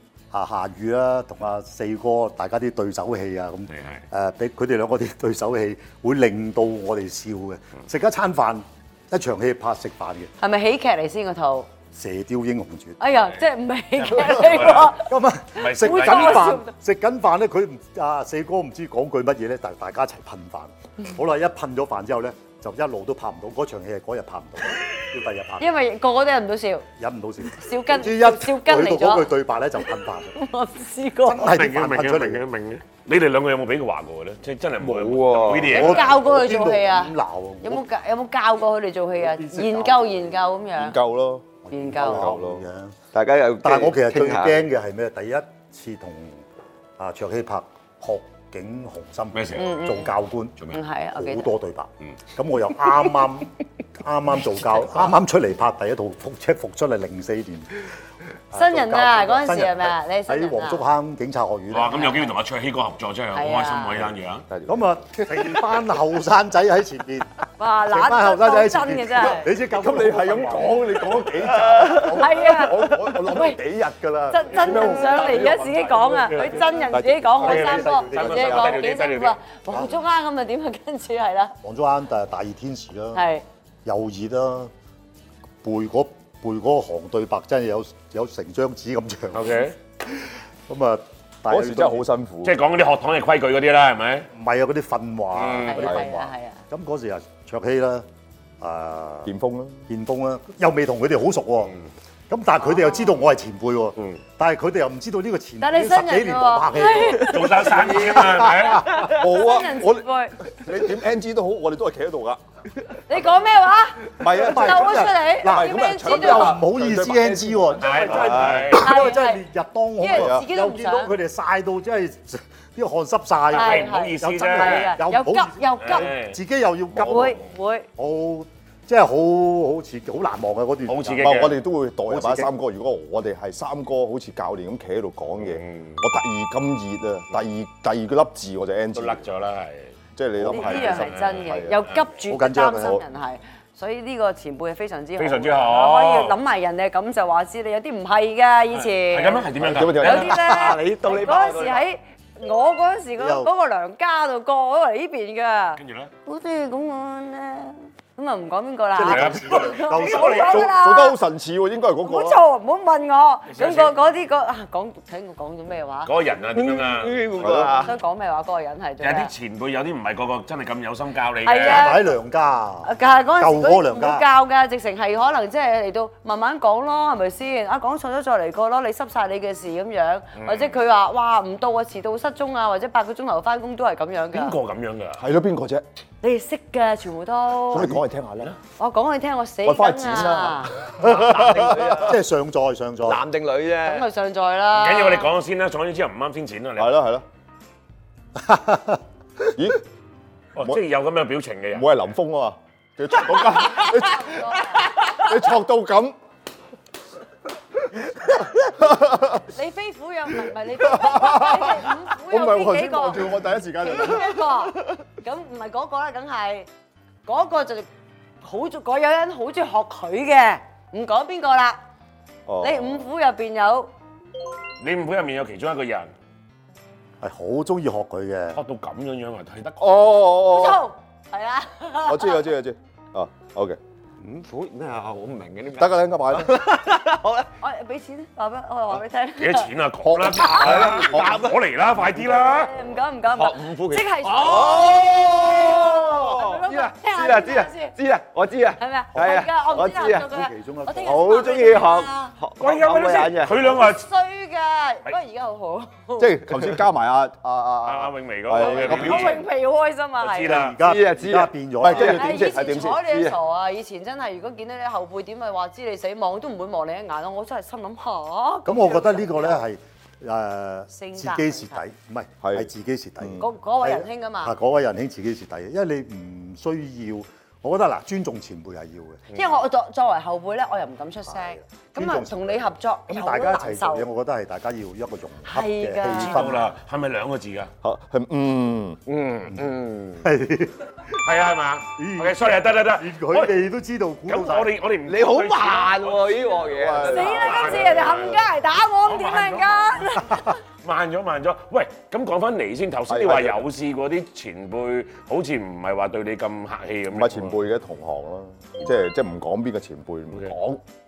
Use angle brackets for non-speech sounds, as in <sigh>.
夏夏雨啦，同阿四哥大家啲對手戲啊咁誒，俾佢哋兩個啲對手戲會令到我哋笑嘅。嗯食一餐飯一場戲拍食飯嘅《係咪喜劇嚟先個套？射雕英雄傳哎呀，即係唔係喜劇嚟喎！》咁啊，咪食緊好搞飯笑食緊飯咧，佢唔啊四哥唔知講句乜嘢咧，但大家一齊噴飯。好啦，一噴咗飯之後咧，就一路都拍唔到，嗰場戲係嗰日拍唔到，要第二日拍，因為個個都忍唔到笑，忍唔到笑。笑根知一笑去到根嚟嗰句咗，對白咧就噴飯，我唔試過。 <laughs> 係明啲嘅，飯明噴嘅，出明嘅，嚟。明嘅。你哋兩個有冇俾佢話過咧？即係真係冇冇喎呢啲嘢我。教過佢邊度做戲啊咁鬧啊有冇教有冇教過佢哋做戲啊？研究研究咁樣，夠咯，研我究鬧咁樣大家有但係我其實最傾下驚嘅係咩？第一次同啊卓希拍學警雄心咩事做教官，做嗯係啊，我記好得。多對白。咁我又啱啱 <laughs> 啱啱做教，啱啱出嚟拍第一套復即係復出嚟零四年。 <laughs> 新人啊做教嗰陣時係咪啊新人你係新人啊喺黃竹坑警察學院哇！啊？咁有機會同阿卓希哥合作，真係好開心喎！呢單嘢啊，咁啊，成班後生仔喺 <laughs> 前邊，哇！成班後懶生得仔喺真前嘅邊真係， <laughs> 你知咁咁你係咁講，你講咗幾集？ <laughs> 係啊我我我諗咗幾日㗎啦。真真人上嚟而家自己講啊，佢真人自己講，我三哥自己講幾辛苦啊，黃竹坑咁啊點啊，跟住係啦，黃竹坑誒大熱天時啦。係又熱啦，背嗰背嗰行對白真係有有成張紙咁長。 OK，咁啊，但嗰時真係好辛苦即。係講嗰啲學堂嘅規矩嗰啲啦，係 <laughs> 咪？唔係啊，嗰啲訓話，嗯嗰係啲啊訓係啊係話。啊，咁嗰時啊，卓希啦，啊巔峰啦，建峰啦，又未同佢哋好熟喎。嗯咁但係佢哋又知道我係前輩喎，但係佢哋又唔知道呢個前但輩係你新人十幾年冇拍戲喎， <laughs> 做生生意啊嘛， <laughs> 係咪？冇新人啊！前我輩，你點 NG 都好，我哋都係企喺度㗎。你講咩話？唔係啊，鬥咗出嚟，嗱啲咁啊 man 搶知咗又道啦唔好意思 NG 喎，係係係因為真係烈日當空因為啊自，己都又唔見想到佢哋曬到真係啲汗濕晒啊。係唔好意思又真係啫係，啊，又急又急，係自己又要急，會會好即係好好似好難忘嘅啊嗰段時間，好刺唔激係，我嘅。哋都會代入好刺阿激三哥。如果我哋係三哥，好似教練咁企喺度講嘢，我第二咁熱啊，第二第二個粒字我就 NG 都。甩咗啦，係。即係你諗呢係呢樣係真係嘅，啊又急住好緊張啊擔心人係。所以呢個前輩係非常之好非常之好可以諗埋人哋咁就話知你有啲唔係㗎，以前係咁樣係點樣㗎？點有啊點 <laughs> 啊啲咧，你到你嗰陣時啊喺我嗰陣時嗰又嗰個娘家度過咗嚟呢邊㗎，跟住咧，好似咁樣咧，咁啊唔講邊個啦係啊嚇，夠好手啦做做得好神似喎，應該係嗰唔好個啦。嘈，唔好問我。咁嗰嗰啲嗰啊講睇我講咗咩話？嗰個人啊點樣啊？想講咩話？嗰個人係做有啲咩？前輩有啲唔係個個真係咁有心教你係啊嘅。喺娘家，但係嗰陣時舊嗰個娘唔家會教㗎，直情係可能即係嚟到慢慢講咯，係咪先？啊講錯咗再嚟過咯，你濕晒你嘅事咁樣，或者佢話哇唔到啊，遲到失蹤啊，或者八個鐘頭翻工都係咁樣邊㗎個。咁樣㗎？係咯，邊個啫？你哋識㗎，全部都咁。你講嚟聽下啦。我講你聽，我死我返去梗剪啦啊！即係上載上載，男定女咁啫，就上載啦。唔緊要，我哋講咗先啦，講咗之後唔啱先剪啦。你係咯係咯。咦？哦即係有咁樣表情嘅人唔。會係林峰啊嘛？你錯到 <laughs> 咁，你你錯到咁，你飛虎有唔係唔係你飛虎？你哋我唔係五我頭虎有邊幾先個望？住我第一 <laughs> 時間就諗。邊一個？咁唔係嗰個啦，梗係嗰個就好中，嗰有人好中意學佢嘅，唔講邊個啦。哦你五虎入邊有你唔會入面有其中一個人係好中意學佢嘅。學到咁樣樣啊，睇得哦哦哦蘇，係啦。哦，我知我知我知。哦，OK，五虎咩啊？我唔明嘅呢得㗎啦，應該買啦。 <laughs> 我俾錢，話俾我話俾你聽。幾多錢啊？講啦，係啦，答我嚟啦，快啲啦！唔講唔講唔講，學五虎即其係哦，知啦聽下知啦先知啦聽下先知啦，我知啊，係咪啊？係係㗎，啊，我我唔知知啊，啊，其中一我個我聽日好啊中意學喂，學學有咁咩嘅人嘅，佢兩個係衰㗎，不過而家好好。即係頭先加埋阿阿 <laughs> 阿阿阿阿，永薇嗰係個個表我情永，皮好開心啊，係啊。知啦而。家知啊而知啊家變喂跟咗 <laughs> 係啦，住點以前先係點先睬你知都傻啊啊！以前真係，如果見到你後輩點，咪話知你死望都唔會望你一眼咯。我真係心諗吓。咁咁我覺得呢個咧樣係誒性格自己蝕底，唔係係係自己蝕底。嗰嗰位仁兄㗎係啊嘛，嗰位仁兄自己蝕底，因為你唔需要。我覺得嗱，尊重前輩係要嘅。因為我作作為後輩咧，我又唔敢出聲係，咁啊尊重同你合作又咁好大家一難齊做嘢，受。我覺得係大家要一個融洽嘅係㗎氣知道氛啦。啦，係咪兩個字㗎？係嗯，係啊，係嘛？OK，sorry 啊，得得得，連佢哋都知道估咁到晒我。哋我哋唔你好慢喎呢鑊死嘢，啦！今次人哋冚家嚟打我，咁點啊？ <laughs> 而家慢咗慢咗。喂，咁講翻你先，頭先你話有試過啲前輩，好似唔係話對你咁客氣咁。唔係前輩嘅同行啦，即係即係唔講邊個前輩，唔 OK 講